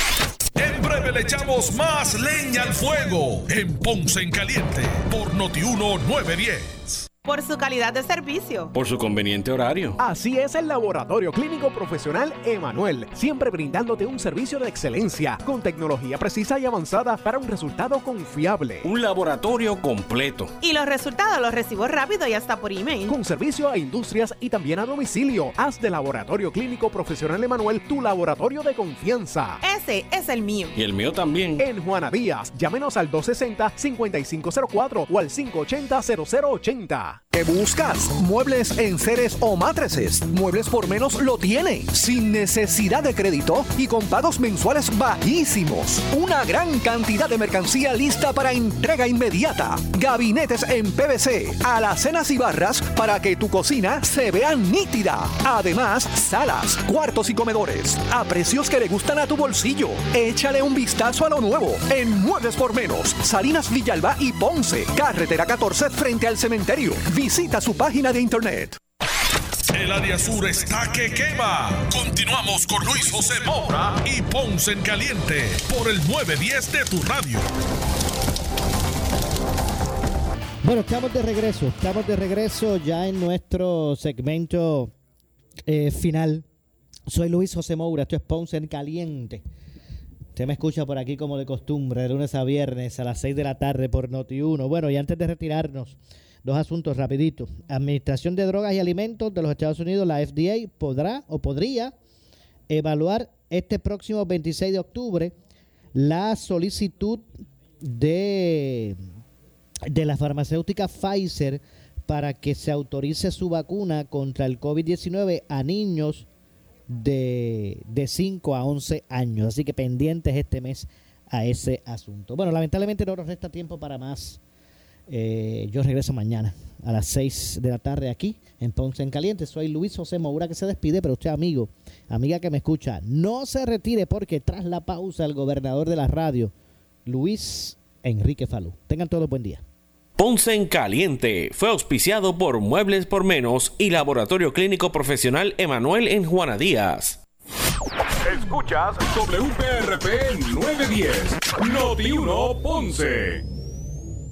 En breve le echamos más leña al fuego en Ponce en Caliente por Notiuno 910. Por su calidad de servicio. Por su conveniente horario. Así es el Laboratorio Clínico Profesional Emanuel, siempre brindándote un servicio de excelencia, con tecnología precisa y avanzada para un resultado confiable. Un laboratorio completo. Y los resultados los recibo rápido y hasta por email. Con servicio a industrias y también a domicilio. Haz de Laboratorio Clínico Profesional Emanuel tu laboratorio de confianza. Ese es el mío. Y el mío también. En Juana Díaz, llámenos al 260-5504 o al 580-0080. ¿Qué buscas? Muebles en seres o matrices. Muebles por menos lo tiene. Sin necesidad de crédito y con pagos mensuales bajísimos. Una gran cantidad de mercancía lista para entrega inmediata. Gabinetes en PVC, alacenas y barras para que tu cocina se vea nítida. Además, salas, cuartos y comedores. A precios que le gustan a tu bolsillo. Échale un vistazo a lo nuevo en Muebles por menos. Salinas Villalba y Ponce. Carretera 14 frente al cementerio. Visita su página de internet. El área sur está que quema. Continuamos con Luis José Moura y Ponce en Caliente por el 910 de tu radio. Bueno, estamos de regreso. Estamos de regreso ya en nuestro segmento eh, final. Soy Luis José Moura, esto es Ponce en Caliente. Usted me escucha por aquí como de costumbre, de lunes a viernes a las 6 de la tarde por Noti1. Bueno, y antes de retirarnos, dos asuntos rapiditos. Administración de Drogas y Alimentos de los Estados Unidos, la FDA, podrá o podría evaluar este próximo 26 de octubre la solicitud de, de la farmacéutica Pfizer para que se autorice su vacuna contra el COVID-19 a niños de, de 5 a 11 años. Así que pendientes este mes a ese asunto. Bueno, lamentablemente no nos resta tiempo para más. Eh, yo regreso mañana a las 6 de la tarde aquí en Ponce en Caliente. Soy Luis José Moura que se despide, pero usted amigo, amiga que me escucha, no se retire porque tras la pausa el gobernador de la radio, Luis Enrique Falú. Tengan todos buen día. Ponce en Caliente fue auspiciado por Muebles por Menos y Laboratorio Clínico Profesional Emanuel en Juana Díaz. Escuchas WPRP 910, Noti 1 Ponce.